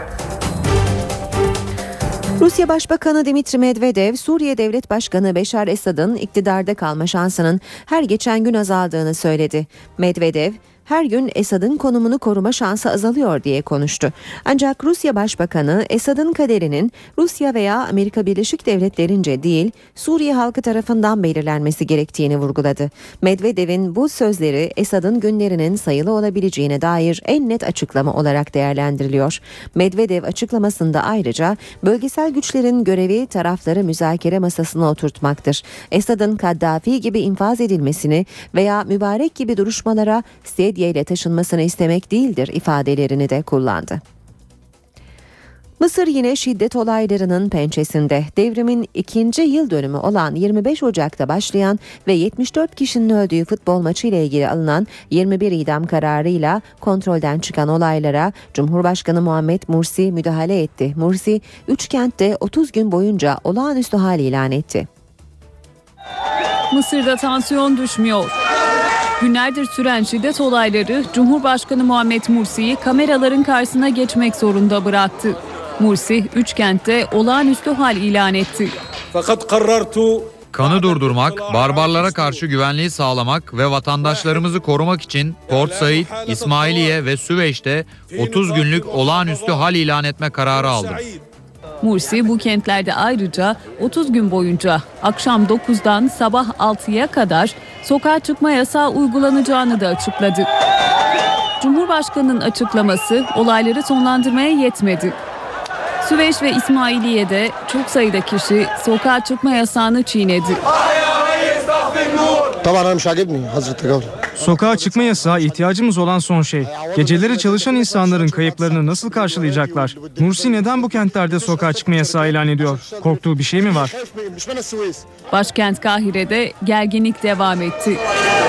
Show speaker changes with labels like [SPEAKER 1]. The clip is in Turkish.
[SPEAKER 1] Rusya Başbakanı Dimitri Medvedev, Suriye Devlet Başkanı Beşar Esad'ın iktidarda kalma şansının her geçen gün azaldığını söyledi. Medvedev, her gün Esad'ın konumunu koruma şansı azalıyor diye konuştu. Ancak Rusya Başbakanı Esad'ın kaderinin Rusya veya Amerika Birleşik Devletleri'nce değil Suriye halkı tarafından belirlenmesi gerektiğini vurguladı. Medvedev'in bu sözleri Esad'ın günlerinin sayılı olabileceğine dair en net açıklama olarak değerlendiriliyor. Medvedev açıklamasında ayrıca bölgesel güçlerin görevi tarafları müzakere masasına oturtmaktır. Esad'ın Kaddafi gibi infaz edilmesini veya mübarek gibi duruşmalara sedye ile taşınmasını istemek değildir ifadelerini de kullandı. Mısır yine şiddet olaylarının pençesinde. Devrimin ikinci yıl dönümü olan 25 Ocak'ta başlayan ve 74 kişinin öldüğü futbol maçı ile ilgili alınan 21 idam kararıyla kontrolden çıkan olaylara Cumhurbaşkanı Muhammed Mursi müdahale etti. Mursi, 3 kentte 30 gün boyunca olağanüstü hal ilan etti.
[SPEAKER 2] Mısır'da tansiyon düşmüyor. Günlerdir süren şiddet olayları Cumhurbaşkanı Muhammed Mursi'yi kameraların karşısına geçmek zorunda bıraktı. Mursi, üç kentte olağanüstü hal ilan etti.
[SPEAKER 3] Fakat karartu
[SPEAKER 4] Kanı durdurmak, barbarlara karşı güvenliği sağlamak ve vatandaşlarımızı korumak için Port Said, İsmailiye ve Süveyş'te 30 günlük olağanüstü hal ilan etme kararı aldım.
[SPEAKER 2] Mursi bu kentlerde ayrıca 30 gün boyunca akşam 9'dan sabah 6'ya kadar sokağa çıkma yasağı uygulanacağını da açıkladı. Cumhurbaşkanının açıklaması olayları sonlandırmaya yetmedi. Süveyş ve İsmailiye'de çok sayıda kişi sokağa çıkma yasağını çiğnedi.
[SPEAKER 5] Sokağa çıkma yasağı ihtiyacımız olan son şey. Geceleri çalışan insanların kayıplarını nasıl karşılayacaklar? Mursi neden bu kentlerde sokağa çıkma yasağı ilan ediyor? Korktuğu bir şey mi var?
[SPEAKER 2] Başkent Kahire'de gerginlik devam etti.